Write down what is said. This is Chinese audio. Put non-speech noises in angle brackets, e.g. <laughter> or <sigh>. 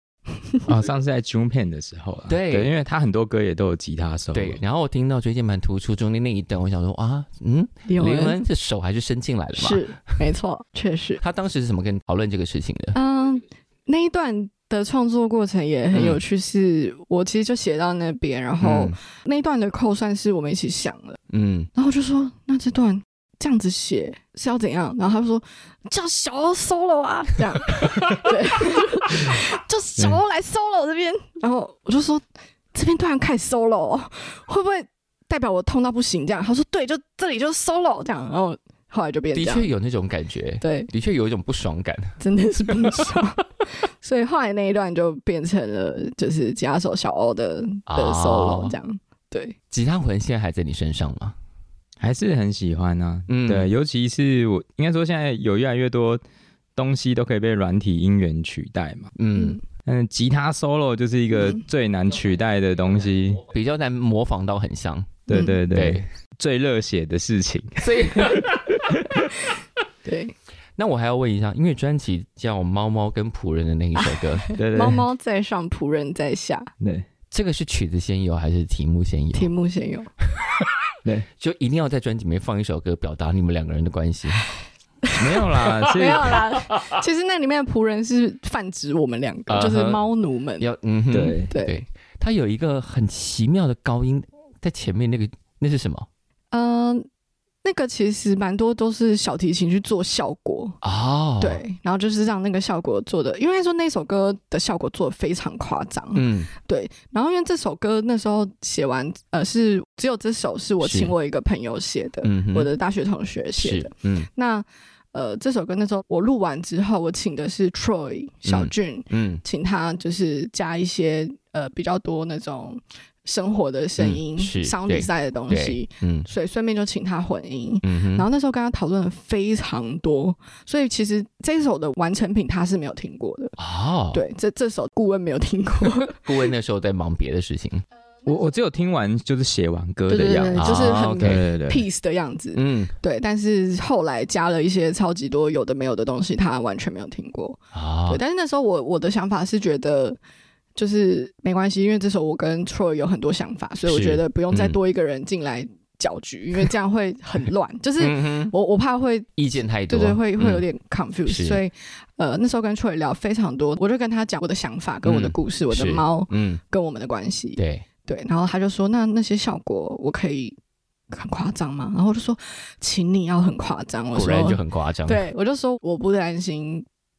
啊，上次在 June Pen 的时候啊，对因为他很多歌也都有吉他手。对，然后我听到椎间盘突出中间那一段，我想说啊，嗯，李林文恩这手还是伸进来了嘛？是没 <laughs> 错，确实。他当时是怎么跟你讨论这个事情 <laughs> 的？嗯，那一段的创作过程也很有趣，是我其实就写到那边，然后嗯那一段的扣算是我们一起想的，嗯，然后我就说那这段这样子写是要怎样？然后他就说叫小欧 solo 啊， <laughs> 这样， <laughs> 对，就小欧来 solo 这边，然后我就说这边突然开始 solo，哦会不会代表我痛到不行？这样，他说对，就这里就是 solo 这样，然后后来就变这的样确，有那种感觉，对，的确有一种不爽感。真的是不少。 <laughs> 所以后来那一段就变成了就是吉他手小欧的哦的 solo 这样。对，吉他魂现在还在你身上吗？还是很喜欢啊。嗯对，尤其是我应该说，现在有越来越多东西都可以被软体音源取代嘛。嗯，嗯，吉他 solo 就是一个嗯最难取代的东西，比较难模仿到很像。对嗯对对，对最热血的事情。所以，对，那我还要问一下，因为专辑叫《猫猫跟仆人》的那一首歌，啊对对对猫猫在上，仆人在下，对这个是曲子先有还是题目先有？题目先有。对，就一定要在专辑里面放一首歌，表达你们两个人的关 <laughs> 系。没有啦，是没有 <laughs> 啦，其实那里面的仆人是泛指我们两个啊哈就是猫奴们。要嗯哼，对对，它有一个很奇妙的高音在前面，那个那是什么嗯、那个其实蛮多都是小提琴去做效果，哦，，对，然后就是让那个效果做的，因为说那首歌的效果做的非常夸张，嗯，对。然后因为这首歌那时候写完，呃，是只有这首是我是请我一个朋友写的，嗯哼我的大学同学写的是。，嗯那呃，这首歌那时候我录完之后，我请的是 Troy 小俊，嗯，请他就是加一些呃比较多那种生活的声音、嗯是商对比赛的东对西，，嗯所以顺便就请他混音。嗯哼，然后那时候跟他讨论了非常多，所以其实这首的完成品他是没有听过的。哦，，对，这这首顾问没有 <laughs> 听过，顾问那时候在忙别的事情，我我只有听完就是写完歌对的对样对，子，就是啊很，OK 对对对， peace 的样子。嗯，对，但是后来加了一些超级多有的没有的东西，他完全没有听过。哦对，，但是那时候我我的想法是觉得，就是没关系，因为这首我跟 Troy 有很多想法，所以我是觉得不用再嗯多一个人进来搅局，因为这样会很乱。就是嗯哼，我我怕会意见太对多，对会会有嗯点 confuse，、是所以呃那时候跟 Troy 聊非常多，我就跟他讲我的想法、跟我的嗯故事、我的是猫嗯，跟我们的关系。对，对，然后他就说：“那那些效果我可以很夸张吗？”然后我就说：“请你要很夸张。”我果然就说很夸：“张，，对，我就说我不担心